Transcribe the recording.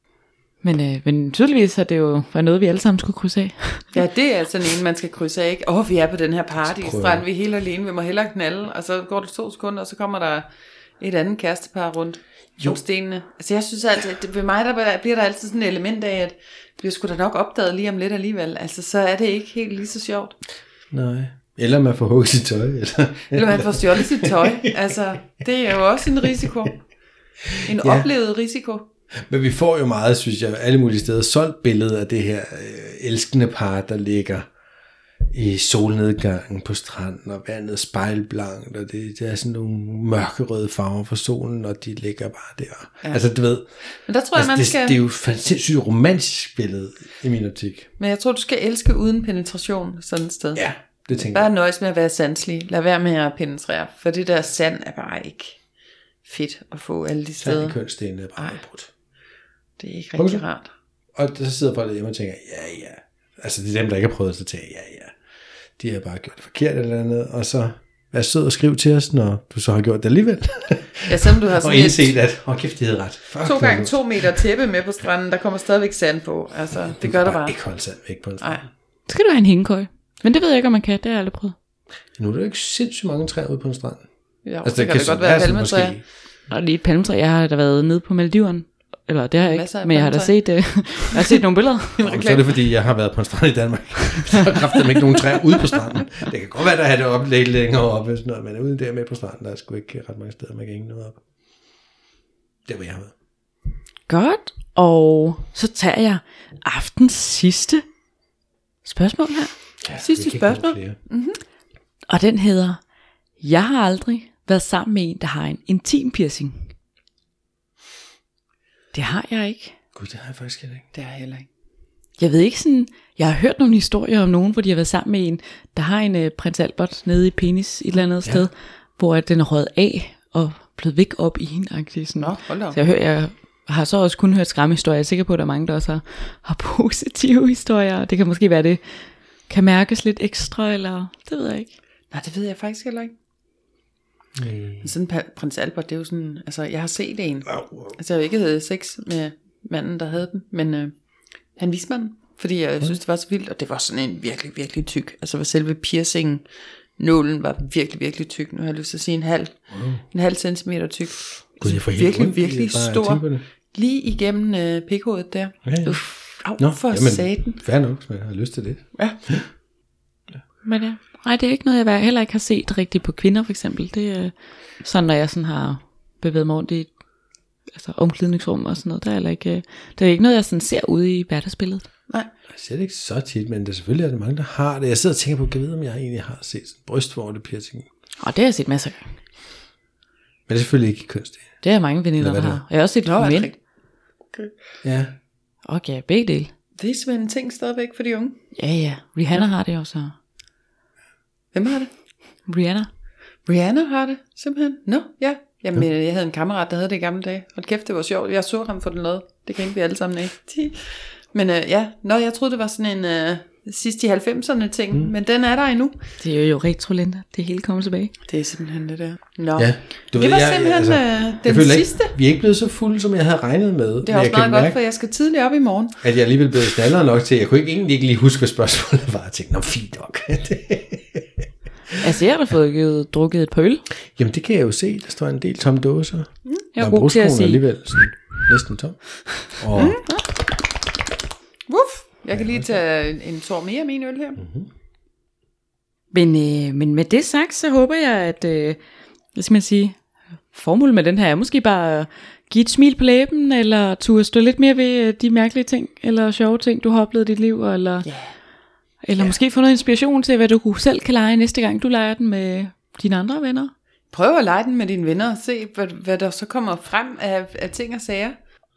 Men, øh, men tydeligvis har det jo været noget, vi alle sammen skulle krydse af. Ja, det er sådan en, man skal krydse af, ikke? Åh, oh, vi er på den her partystrand, Prøv. vi er helt alene, vi må hellere knalde. Og så går det to sekunder, og så kommer der et andet kærestepar rundt jo. om stenene. Altså jeg synes altid, at det, ved mig der bliver der altid sådan et element af, at det bliver sgu da nok opdaget lige om lidt alligevel. Altså så er det ikke helt lige så sjovt. Nej. Eller man får hugget sit tøj. Eller. Eller man får stjålet sit tøj. Altså det er jo også en risiko. En ja. oplevet risiko. Men vi får jo meget, synes jeg, alle mulige steder solgt billedet af det her øh, elskende par, der ligger i solnedgangen på stranden, og vandet er spejlblankt, og det, det er sådan nogle mørkerøde farver fra solen, og de ligger bare der. Ja. Altså, du ved, Men der tror jeg, altså, man det, det er skal... jo et sindssygt romantisk billede i min optik. Men jeg tror, du skal elske uden penetration sådan et sted. Ja, det tænker jeg. Bare nøjes med at være sanselig. Lad være med at penetrere. For det der sand er bare ikke fedt at få alle de Så er steder. det kønsdelene bare Ej. brudt. Det er ikke rigtig Okay. rart. Og så sidder folk derhjemme og tænker, ja, ja. Altså, det er dem, der ikke har prøvet sig til, ja, ja. De har bare gjort det forkert eller andet, og så vær sød og skriv til os, når du så har gjort det alligevel. Ja, selvom du har og sådan indset, et at, åh, kæft, de havde ret. Fuck, to hvor er gange det to meter tæppe med på stranden, der kommer stadigvæk sand på. Altså, det gør der bare. Ikke holde sand væk på en Nej. strand. Så skal du have en hængekøj. Men det ved jeg ikke, om man kan. Det har jeg aldrig prøvet. Nu er der jo ikke sindssygt mange træer ude på en strand. Jo, Altså, det, kan, da så godt være sådan palmetræer. måske. Og lige et palmetræ. Jeg har da været nede på Maldiverne. Eller det har jeg Masser ikke, af men jeg har da set, øh, jeg har set nogle billeder. Nå, så er det, fordi jeg har været på en strand i Danmark. Så har kraftet ikke nogen træer ude på stranden. Det kan godt være, der har det op lidt længere op, hvis noget, men ude der med på stranden, der er sgu ikke ret mange steder, man kan hænge noget op. Der, hvor jeg har været. Godt, og så tager jeg aftens sidste spørgsmål her. Ja, Sidste vi kan ikke nå spørgsmål. flere. Og den hedder, jeg har aldrig været sammen med en, der har en intim piercing. Det har jeg ikke. Gud, det har jeg faktisk heller ikke. Det er jeg heller ikke. Jeg ved ikke sådan, jeg har hørt nogle historier om nogen, hvor de har været sammen med en, der har en øh, prins Albert nede i penis et eller andet ja. sted, hvor at den er røget af og blevet væk op i hende. agtig, Sådan. Nå, hold da op. Så jeg, hører, jeg har så også kun hørt skræmmehistorier. Jeg er sikker på, at der er mange, der også har, har positive historier. og Det kan måske være, det kan mærkes lidt ekstra, eller det ved jeg ikke. Nej, det ved jeg faktisk heller ikke. Øh. Men Sådan en pa- prins Albert, det er jo sådan... Altså, jeg har set en. Altså, jeg har jo ikke havde sex med manden, der havde den, men øh, han viste mig den, fordi jeg synes, det var så vildt, og det var sådan en virkelig, virkelig tyk. Altså, var selve piercingen, nålen var virkelig, virkelig tyk. Nu har jeg lyst til at sige en halv, wow. en halv centimeter tyk. Gud, jeg får helt virkelig, ondt i det, virkelig bare at stor. tænke på det. Lige igennem øh, pikhovedet der. Ja, ja. Uff, au, Nå, for satan. fair nok, hvis man har lyst til det. Ja. Men ja. Nej, det er ikke noget, jeg hver- heller ikke har set rigtigt på kvinder, for eksempel. Det er øh, sådan, når jeg sådan har bevæget mig rundt i altså omklædningsrum og sådan noget. Der er heller ikke, øh, det er ikke noget, jeg sådan ser ude i hverdagsbilledet. Nej, Jeg ser det ikke så tit, men der selvfølgelig er der mange, der har det. Jeg sidder og tænker på, kan jeg vide, om jeg egentlig har set sådan brystvorte piercing. Og det har jeg set masser af gange. Men det er selvfølgelig ikke i kunst. det. Det har mange veninder, Eller der hvad det har. Og jeg har også set Nå, er Nå, det mænd. rigtigt? Ja. Og ja, begge dele. det er simpelthen en ting stadigvæk for de unge. Ja, ja. Rihanna har det jo så. Hvem har det? Rihanna. Rihanna har det, simpelthen. Nå, ja. Jamen, øh, jeg havde en kammerat, der havde det i gamle dage. Hold kæft, det var sjovt. Jeg så ham for den noget. Det grinte vi alle sammen af. Ti. Men øh, ja, Nå, jeg troede, det var sådan en øh, sidst i 90'erne ting, mm. men den er der endnu. Det er jo retrolinter. Det hele kommer tilbage. Det er simpelthen det der. Nå. Ja, du det var jeg- simpelthen altså, øh, jeg den føler sidste. Ikke, vi er ikke blevet så fulde, som jeg havde regnet med. Det er også meget godt, for jeg skal tidligt op i morgen. at jeg alligevel blev snallere nok til, jeg kunne ikke egentlig ikke lige huske, hvad spørgsmålet var. Jeg tænkte, nå fint nok. Altså, jeg har da fået givet, drukket et par øl. Jamen det kan jeg jo se, der står en del tomme dåser. Mm, Jeg er god til at sige, alligevel sådan, næsten tom. Og mm. Wuff. Jeg kan lige tage en, en tår mere af min øl her. Mm. men, øh, men med det sagt, så håber jeg, at øh, hvad skal man sige, formålet med den her er måske bare at give et smil på læben, eller turde stå lidt mere ved øh, de mærkelige ting, eller sjove ting, du har oplevet i dit liv, eller, yeah. eller yeah. måske få noget inspiration til, hvad du selv kan lege næste gang, du leger den med dine andre venner. Prøv at lege den med dine venner og se, hvad, hvad der så kommer frem af, af ting og sager.